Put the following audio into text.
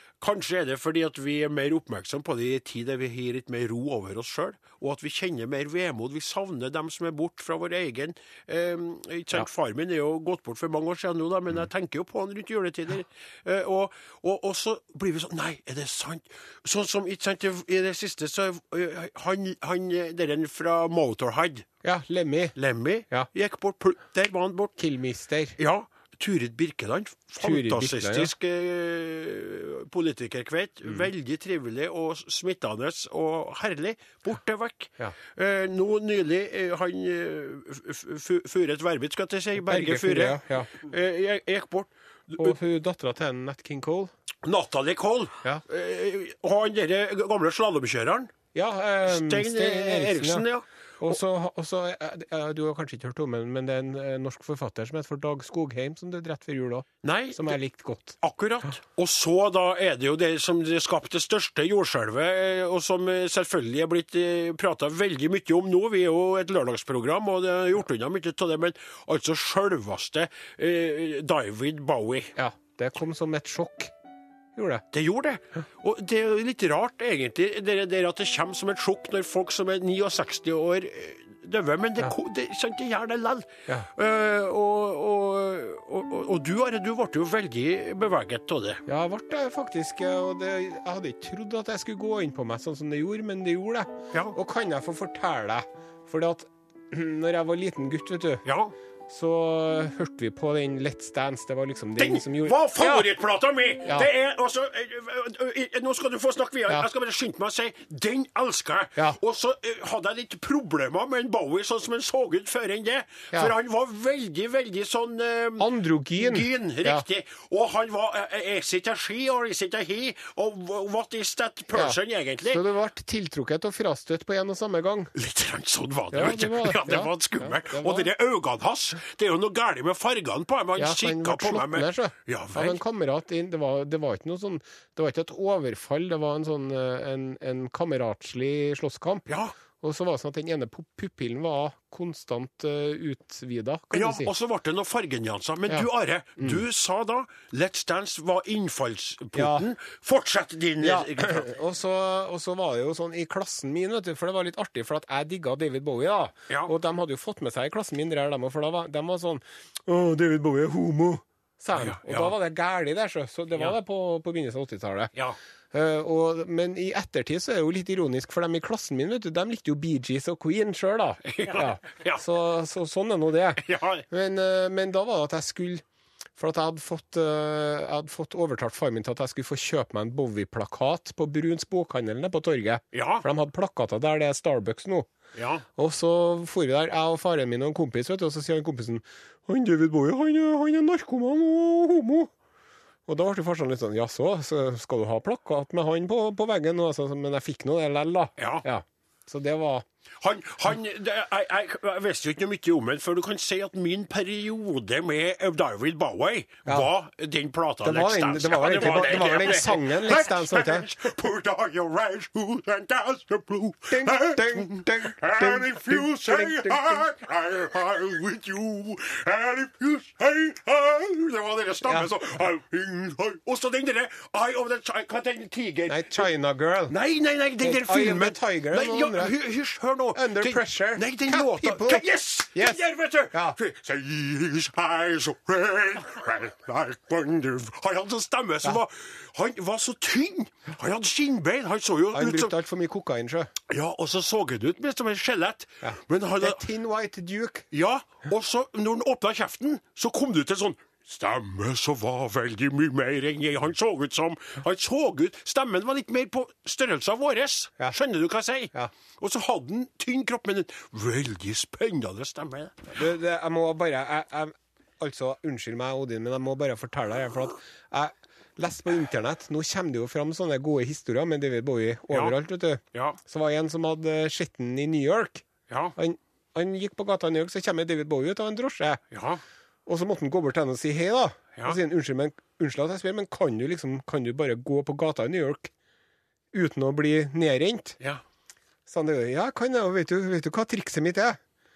Kanskje er det fordi at vi er mer oppmerksomme på det i en tid der vi har litt mer ro over oss sjøl, og at vi kjenner mer vemod. Vi savner dem som er borte fra vår egen eh, ikke sant? Far min er jo gått bort for mange år siden nå, da, men jeg tenker jo på han rundt juletider. Eh, og, og, og så blir vi sånn Nei, er det sant? Sånn som ikke sant, i det siste, så eh, Han, han eh, deren fra Motorhead, Ja, Lemmy. Lemmy, Ja. gikk bort. Pl- Der var han bort. Killmister. Ja. Turid Birkeland. Turid Birkeland, Fantastisk eh, politikerkveit. Mm. Veldig trivelig og smittende og herlig. Borte vekk. Ja. Eh, nå nylig eh, han eh, F- F- Furet Verbit, skal jeg si. Berge, Berge Fure. Fure, ja, Eh, jeg- jeg gikk bort. Og hun dattera til en Nat King Cole. Natalie Cole. Ja. Eh, og han derre gamle slalåmkjøreren. Ja, eh, Stein Eriksen, ja. Og så, og så eh, Du har kanskje ikke hørt om den, men det er en eh, norsk forfatter som heter for Dag Skogheim, som døde rett før jul òg, Nei, som jeg likte godt. Akkurat. Og så da er det jo det som skapte det største jordskjelvet, eh, og som eh, selvfølgelig er blitt prata veldig mye om nå. Vi er jo et lørdagsprogram, og det er gjort unna mye av det, men altså sjølveste eh, David Bowie. Ja, det kom som et sjokk. Gjorde det. Det gjorde det. Og det er jo litt rart, egentlig, det der at det kommer som et sjokk når folk som er 69 år eh, døver, men det, ko- det, sant, det gjør det likevel. Ja. Eh, og, og, og, og, og du, Are, du ble jo veldig beveget av det. Ja, jeg ble det faktisk. eh, Og det, jeg hadde ikke trodd at jeg skulle gå inn på meg sånn som det gjorde, men det gjorde det. Ja. Og kan jeg få fortelle deg, fordi at når jeg var liten gutt, vet du, Ja. så hørte vi på den Let's Dance. Det var liksom den, Den som gjorde var favorittplata mi! Ja. Det er altså eh, eh, eh, Nå skal du få snakke videre. Ja. Jeg skal bare skynde meg å si den elsker jeg. Ja. Og så eh, hadde jeg litt problemer med en Bowie sånn som han så ut før enn det. Ja. For han var veldig, veldig sånn eh, Androgyn. Gyn, Ja. riktig. Og han var eh, Is it a she or is it a he? Og wh- what is that person, Ja. egentlig? Så du ble tiltrukket og frastøtt på en og samme gang. Litt grann sånn var det, Ja, vet du. det var det. Ja, det Ja. var skummelt. Ja, det Og var- de der øynene hans, det er jo noe galt med fargene på dem. Han Ja, han ble kikka på slått meg med ned, så. Ja Av vel. en kamerat inn. Det var, det var ikke noe sånn Det var ikke et overfall, det var en sånn eh, en, en kameratslig slåsskamp. Ja. Og så var det sånn at den ene pu- pupillen var konstant uh, utvida, kan Ja, du si. og så ble det noen fargenyanser. Men Ja. Mm. du, Are, du sa da Let's Dance var innfallsporten. Fortsett din Ja. Og så, og så var det jo sånn i klassen min, vet du, for det var litt artig, for at jeg digga David Bowie, da. Ja. Og de hadde jo fått med seg i klassen min, der, dem, for da var, de var sånn Å, David Bowie er homo. Sa de. Ja, Og ja. da var det gæli der, så. så det var Ja. det på, på begynnelsen av 80-tallet. Ja. Eh, og, men i ettertid så er det jo litt ironisk, for dem i klassen min vet du, de likte jo Bee Gees og Queen sjøl, da. Ja. ja. Så, så sånn er nå det. Ja. Men, eh, men da var det at jeg skulle For at jeg hadde fått, eh, jeg hadde fått overtalt faren min til at jeg skulle få kjøpe meg en Bowie-plakat på Bruns bokhandel nede på torget. Ja. For de hadde plakater der det er Starbucks nå. ja. Og så for vi der, jeg og faren min og en kompis, vet du, og så sier han kompisen Han David Bowie, han, er- han er narkoman og homo. Og da ble farsan litt sånn Jaså, så skal du ha plakat med han på, på veggen? nå?» Så, men jeg fikk nå det lell, da. Ja. Så det var Han, han det, jeg, jeg, jeg visste jo ikke noe mye om ham før du kan si at min periode med David Bowie var den plata Det var Let's den- Dance. det var Ja, egentlig- det var- det var vel den sangen Let's Dance, vet jeg. Put on your eyes, shoes and dance the blue. Ding, ding, ding, And if you ding, say ding, ding, hi, I, I with you. And if you say hi Det var dere stammen Ja. som I think I- Og så den derre Eye of the Tiger Hva heter den? Tiger? Nei, China Girl. Nei, nei, nei, den der Eye of the filmen Tiger, nei, noen ja, andre. hy- Hysj, hør nå. Under Den- Pressure. Nei, den Cat låta People. Ka- Yes! Yes. Den der, vet du. Ja. Say his eyes are red, red like wonder. Han hadde en stemme som var Han var så tynn! Han hadde skinnbein. Han så jo Han ut som brukte altfor mye kokain, sjø. Ja, og så så han ut mer som en skjelett. Men han The Tin White Duke. ja, og så når han åpna kjeften, så kom det ut en sånn stemme som var veldig mye mer enn jeg. Han så ut som Han så ut Stemmen var litt mer på størrelsen vår. Ja. Skjønner du hva jeg sier? Ja. Og så hadde han tynn kropp, men en veldig spennende stemme. Det, det, jeg må bare jeg, jeg, Altså, unnskyld meg, Odin, men jeg må bare fortelle deg For at jeg leste på internett Nå kommer det jo fram sånne gode historier med David Bowie overalt, vet du. Ja. Så var det en som hadde sett den i New York. Ja. Han, han gikk på gata i New York, så kommer David Bowie ut av en drosje. Ja. Og så måtte han gå bort til henne og si hei, da. Ja. Og så sier han unnskyld, men, unnskyld at jeg spør, men kan du liksom Kan du bare gå på gata i New York uten å bli nedrent? Ja. Så han Sånn, det, ja, jeg kan det, og vet du, vet du hva trikset mitt er?